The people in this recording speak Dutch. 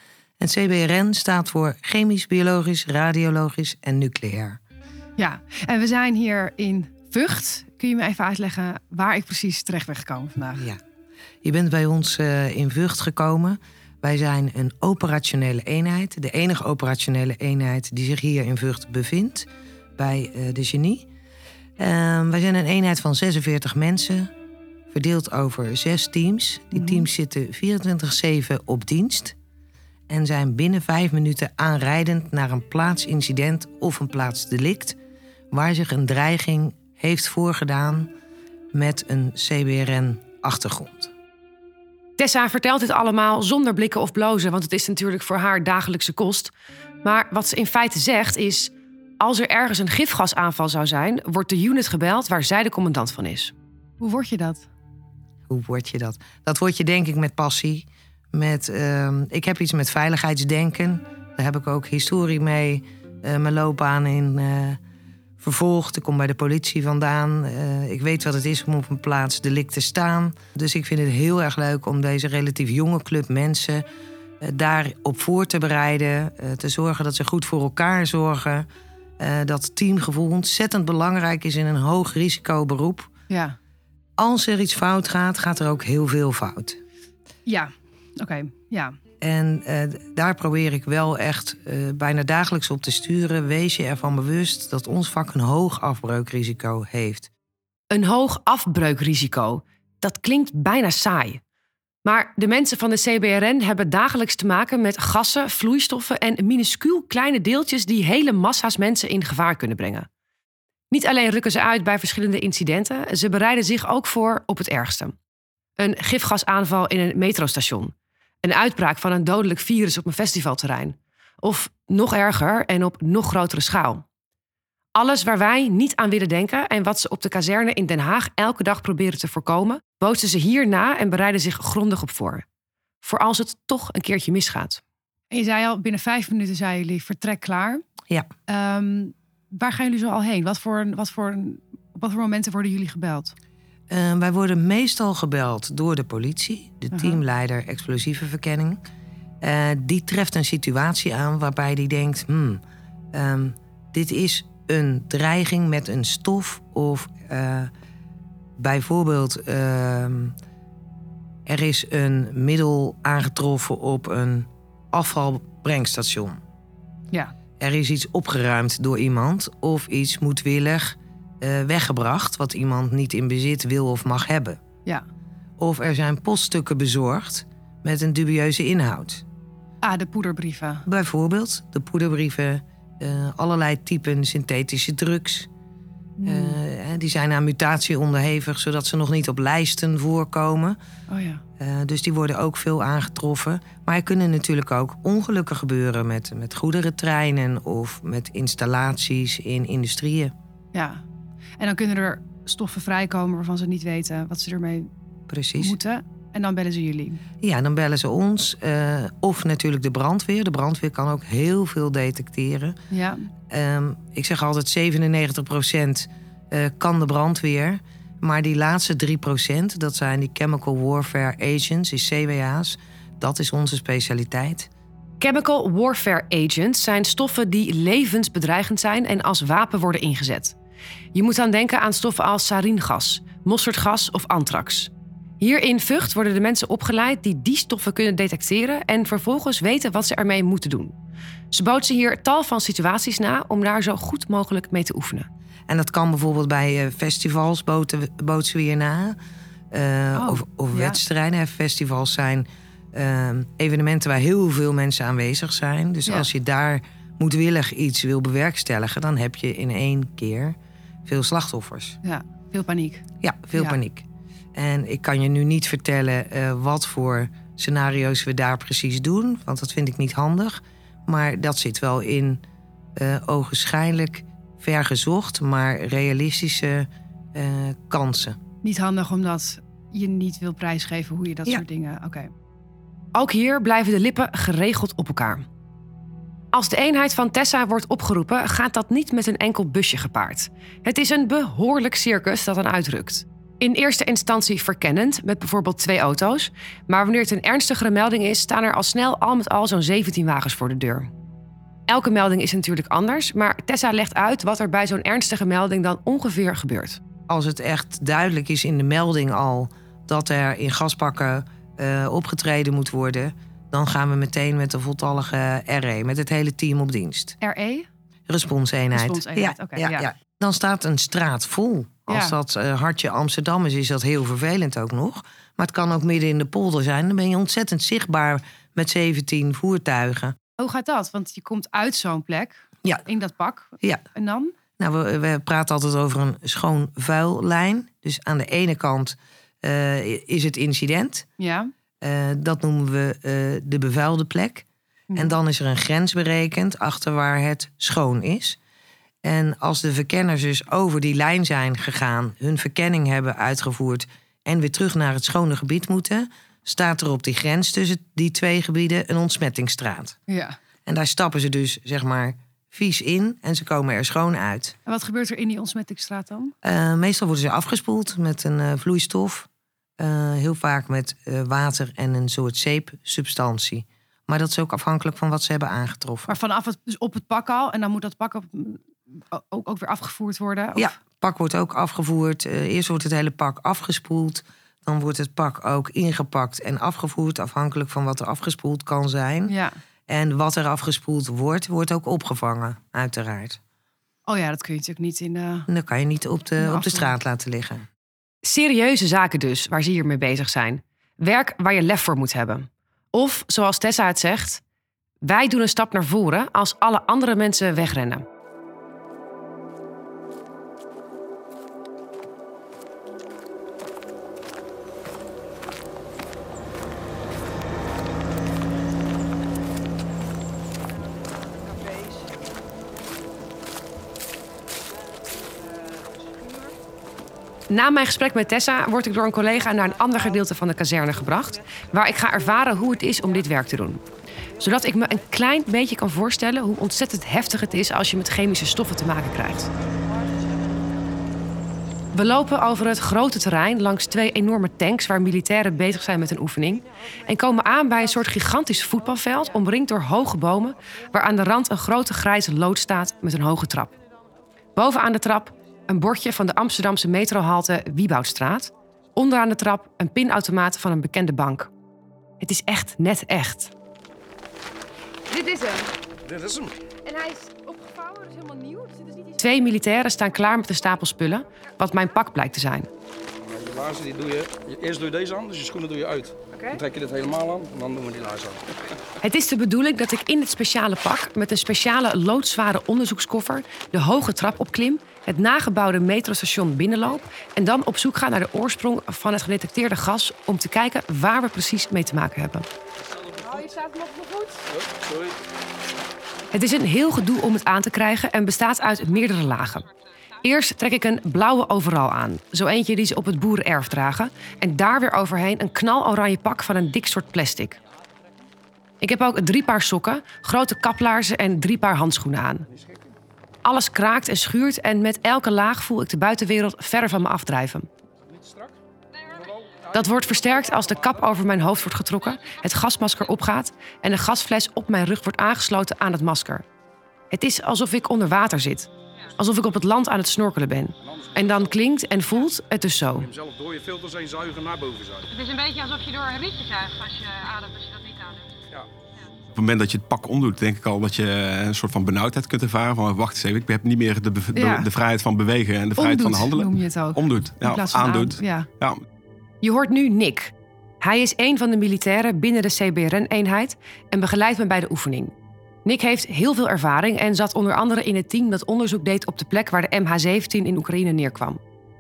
En CBRN staat voor chemisch, biologisch, radiologisch en nucleair. Ja, en we zijn hier in Vught. Kun je me even uitleggen waar ik precies terecht ben gekomen vandaag? Ja, je bent bij ons uh, in Vught gekomen. Wij zijn een operationele eenheid. De enige operationele eenheid die zich hier in Vught bevindt. Bij uh, de genie. Uh, wij zijn een eenheid van 46 mensen. Verdeeld over zes teams. Die Mhm. teams zitten 24-7 op dienst en zijn binnen vijf minuten aanrijdend naar een plaatsincident of een plaatsdelict waar zich een dreiging heeft voorgedaan met een CBRN-achtergrond. Tessa vertelt dit allemaal zonder blikken of blozen, want het is natuurlijk voor haar dagelijkse kost. Maar wat ze in feite zegt is: als er ergens een gifgasaanval zou zijn, wordt de unit gebeld waar zij de commandant van is. Hoe word je dat? Hoe word je dat? Dat word je denk ik met passie. Met, ehm, ik heb iets met veiligheidsdenken. Daar heb ik ook historie mee. eh, mijn loopbaan in eh, vervolgd. Ik kom bij de politie vandaan. Eh, ik weet wat het is om op een plaats delict te staan. Dus ik vind het heel erg leuk om deze relatief jonge club mensen daarop voor te bereiden. te zorgen dat ze goed voor elkaar zorgen. dat teamgevoel ontzettend belangrijk is in een hoog risico beroep. Ja. Als er iets fout gaat, gaat er ook heel veel fout. Ja. Oké. Ja. En eh, daar probeer ik wel echt eh, bijna dagelijks op te sturen. Wees je ervan bewust dat ons vak een hoog afbreukrisico heeft. Een hoog afbreukrisico. Dat klinkt bijna saai. Maar de mensen van de CBRN hebben dagelijks te maken met gassen, vloeistoffen en minuscuul kleine deeltjes die hele massa's mensen in gevaar kunnen brengen. Niet alleen rukken ze uit bij verschillende incidenten, ze bereiden zich ook voor op het ergste. Een gifgasaanval in een metrostation. Een uitbraak van een dodelijk virus op een festivalterrein. Of nog erger en op nog grotere schaal. Alles waar wij niet aan willen denken en wat ze op de kazerne in Den Haag elke dag proberen te voorkomen, bootsen ze hierna en bereiden zich grondig op voor. Voor als het toch een keertje misgaat. En je zei al, binnen vijf minuten zijn jullie vertrek klaar. Ja. Ehm, waar gaan jullie zo al heen? Wat voor, wat voor, op wat voor momenten worden jullie gebeld? Eh, wij worden meestal gebeld door de politie, de teamleider explosieve verkenning. Eh, die treft een situatie aan waarbij die denkt: hmm, ehm, dit is een dreiging met een stof of eh, bijvoorbeeld ehm, er is een middel aangetroffen op een afvalbrengstation. Ja. Er is iets opgeruimd door iemand of iets moedwillig eh, weggebracht wat iemand niet in bezit wil of mag hebben. Ja. Of er zijn poststukken bezorgd met een dubieuze inhoud. Ah, de poederbrieven. Bijvoorbeeld de poederbrieven, eh, allerlei typen synthetische drugs. Hmm. Eh, die zijn aan mutatie onderhevig, zodat ze nog niet op lijsten voorkomen. oh ja. Dus die worden ook veel aangetroffen. Maar er kunnen natuurlijk ook ongelukken gebeuren met, met goederentreinen of met installaties in industrieën. Ja. En dan kunnen er stoffen vrijkomen waarvan ze niet weten wat ze ermee Precies. moeten. En dan bellen ze jullie. Ja, dan bellen ze ons. eh, of natuurlijk de brandweer. De brandweer kan ook heel veel detecteren. Ja. Ehm, ik zeg altijd 97% eh, kan de brandweer. Maar die laatste 3%, dat zijn die Chemical Warfare Agents, die CWA's. Dat is onze specialiteit. Chemical warfare agents zijn stoffen die levensbedreigend zijn en als wapen worden ingezet. Je moet dan denken aan stoffen als saringas, mosterdgas of anthrax. Hier in Vught worden de mensen opgeleid die die stoffen kunnen detecteren en vervolgens weten wat ze ermee moeten doen. Ze bootsen hier tal van situaties na om daar zo goed mogelijk mee te oefenen. En dat kan bijvoorbeeld bij eh, festivals boten, bootsen we hier na. Eh, Oh, of of ja. wedstrijden. Festivals zijn eh, evenementen waar heel veel mensen aanwezig zijn. Dus Ja. als je daar moedwillig iets wil bewerkstelligen... dan heb je in één keer veel slachtoffers. Ja. Veel paniek. Ja, veel Ja. paniek. En ik kan je nu niet vertellen eh, wat voor scenario's we daar precies doen. Want dat vind ik niet handig. Maar dat zit wel in eh ogenschijnlijk vergezocht, maar realistische eh, kansen. Niet handig omdat je niet wil prijsgeven hoe je dat Ja. soort dingen. Oké. Ook hier blijven de lippen geregeld op elkaar. Als de eenheid van Tessa wordt opgeroepen, gaat dat niet met een enkel busje gepaard. Het is een behoorlijk circus dat dan uitrukt. In eerste instantie verkennend, met bijvoorbeeld twee auto's. Maar wanneer het een ernstigere melding is, staan er al snel al met al zo'n 17 wagens voor de deur. Elke melding is natuurlijk anders, maar Tessa legt uit wat er bij zo'n ernstige melding dan ongeveer gebeurt. Als het echt duidelijk is in de melding al dat er in gaspakken eh, opgetreden moet worden, dan gaan we meteen met de voltallige RE, met het hele team op dienst. RE? Responseenheid. Responseenheid, ja, oké, ja, ja. ja. Dan staat een straat vol. Als dat eh, hartje Amsterdam is, is dat heel vervelend ook nog. Maar het kan ook midden in de polder zijn. Dan ben je ontzettend zichtbaar met 17 voertuigen. Hoe gaat dat? Want je komt uit zo'n plek, Ja. in dat pak. Ja. En dan? Nou, we, we praten altijd over een schoon vuillijn. Dus aan de ene kant eh, is het incident. Ja. Eh, dat noemen we eh, de bevuilde plek. En dan is er een grens berekend achter waar het schoon is. En als de verkenners dus over die lijn zijn gegaan, hun verkenning hebben uitgevoerd en weer terug naar het schone gebied moeten, staat er op die grens tussen die twee gebieden een ontsmettingsstraat. Ja. En daar stappen ze dus zeg maar vies in en ze komen er schoon uit. En wat gebeurt er in die ontsmettingsstraat dan? Eh, meestal worden ze afgespoeld met een vloeistof. Eh, heel vaak met eh, water en een soort zeepsubstantie. Maar dat is ook afhankelijk van wat ze hebben aangetroffen. Maar vanaf het, dus op het pak al. En dan moet dat pak op, ook, ook weer afgevoerd worden? Of- Ja, pak wordt ook afgevoerd. Eh, eerst wordt het hele pak afgespoeld. Dan wordt het pak ook ingepakt en afgevoerd, afhankelijk van wat er afgespoeld kan zijn. ja. En wat er afgespoeld wordt, wordt ook opgevangen, uiteraard. Oh ja, dat kun je natuurlijk niet in de... Dat kan je niet op de, op de straat laten liggen. Serieuze zaken dus, waar ze hiermee bezig zijn. Werk waar je lef voor moet hebben. Of, zoals Tessa het zegt, wij doen een stap naar voren als alle andere mensen wegrennen. Na mijn gesprek met Tessa word ik door een collega naar een ander gedeelte van de kazerne gebracht, waar ik ga ervaren hoe het is om dit werk te doen. Zodat ik me een klein beetje kan voorstellen hoe ontzettend heftig het is als je met chemische stoffen te maken krijgt. We lopen over het grote terrein langs twee enorme tanks waar militairen bezig zijn met een oefening. En komen aan bij een soort gigantisch voetbalveld omringd door hoge bomen, waar aan de rand een grote grijze loods staat met een hoge trap. Bovenaan de trap een bordje van de Amsterdamse metrohalte Wieboudstraat. Onderaan de trap een pinautomaat van een bekende bank. Het is echt net echt. Dit is hem. Dit is hem. En hij is opgevouwen, dus helemaal nieuw. Dus is niet. Twee militairen staan klaar met een stapel spullen, wat mijn pak blijkt te zijn. Je laarzen die doe je, eerst doe je deze aan, dus je schoenen doe je uit. Dan trek je dit helemaal aan en dan doen we die laarzen aan. Het is de bedoeling dat ik in dit speciale pak met een speciale loodzware onderzoekskoffer de hoge trap opklim, het nagebouwde metrostation binnenloop en dan op zoek ga naar de oorsprong van het gedetecteerde gas om te kijken waar we precies mee te maken hebben. Oh, je staat nog goed. Oh, sorry. Het is een heel gedoe om het aan te krijgen en bestaat uit meerdere lagen. Eerst trek ik een blauwe overal aan, zo eentje die ze op het boerenerf dragen, en daar weer overheen een knaloranje pak van een dik soort plastic. Ik heb ook drie paar sokken, grote kaplaarzen en drie paar handschoenen aan. Alles kraakt en schuurt en met elke laag voel ik de buitenwereld verder van me afdrijven. Dat wordt versterkt als de kap over mijn hoofd wordt getrokken, het gasmasker opgaat en de gasfles op mijn rug wordt aangesloten aan het masker. Het is alsof ik onder water zit. Alsof ik op het land aan het snorkelen ben. En dan klinkt en voelt het dus zo. Hem zelf door je filters heen zuigen naar boven zuigen. Het is een beetje alsof je door een rietje zuigt als je ademt, als je dat het moment dat je het pak omdoet, denk ik al dat je een soort van benauwdheid kunt ervaren. Van wacht eens even, ik heb niet meer de, be- de- Ja. de vrijheid van bewegen en de vrijheid Omdoet, van handelen. noem je het ook. Omdoet, ja, aandoet. aan- ja. Ja, Je hoort nu Nick. Hij is een van de militairen binnen de CBRN-eenheid en begeleidt me bij de oefening. Nick heeft heel veel ervaring en zat onder andere in het team dat onderzoek deed op de plek waar de MH17 in Oekraïne neerkwam.